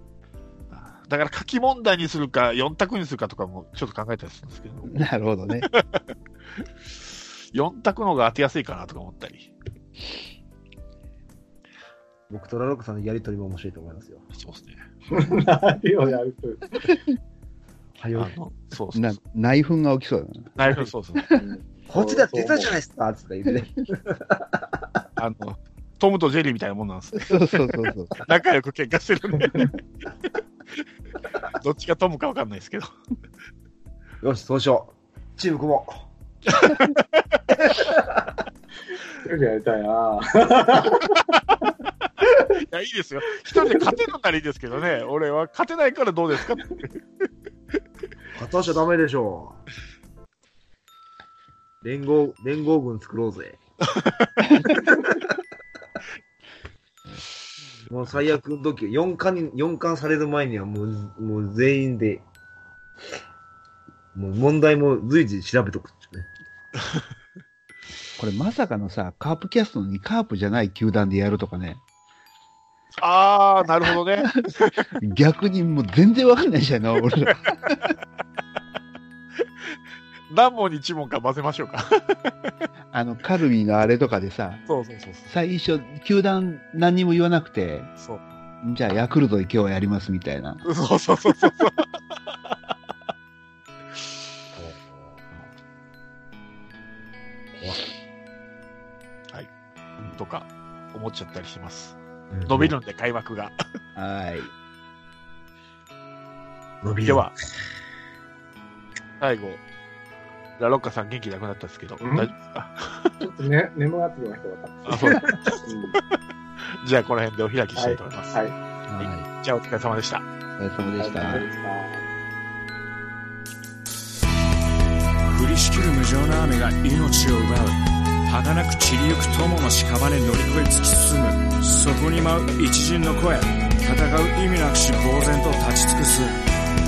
だから書き問題にするか、4択にするかとかもちょっと考えたりするんですけど、なるほどね。 4択の方が当てやすいかなとか思ったり。僕とラロックさんのやりとりも面白いと思いますよ。そうですね。何をやると。はあよ。の、そうそうなそう。内紛が起きそうだな。ナイフ、そうそう。こっちだってたじゃないですかつって言って ね。あの、トムとジェリーみたいなもんなんですね。そうそうそうそう。仲良く喧嘩してるんで。 どっちがトムかわかんないですけど。よし、そうしよう。チーム組もう。一人でやりたいな。いや、いいですよ。一人で勝てるならいいですけどね。俺は勝てないからどうですかって勝たしちゃダメでしょう。連合、連合軍作ろう ぜ。もう最悪の時、4冠に、四冠される前にはもう、もう全員で、もう問題も随時調べとくっていうね。これまさかのさ、カープキャストにカープじゃない球団でやるとかね。あー、なるほどね。逆にもう全然わかんないじゃんな、俺ら。何問に一問か混ぜましょうか。あの、カルミのあれとかでさ、そうそうそう最初、球団何にも言わなくて、そう。じゃあヤクルトで今日はやりますみたいな。そうそうそうそうそう。とか、思っちゃったりします。伸びるんで、開幕が。はい。伸びるでは、最後、ラロッカさん元気なくなったんですけど、大ん丈夫ですかちょっとね、眠がってきました、あそう私うんじゃあ、この辺でお開きしたいと思います。はい。はいじゃあじゃあお疲れ様でした。お疲れ様でした。降りしきる無情な雨が命を奪う儚く散りゆく友の屍乗り越え突き進むそこに舞う一陣の声戦う意味なくし呆然と立ち尽くす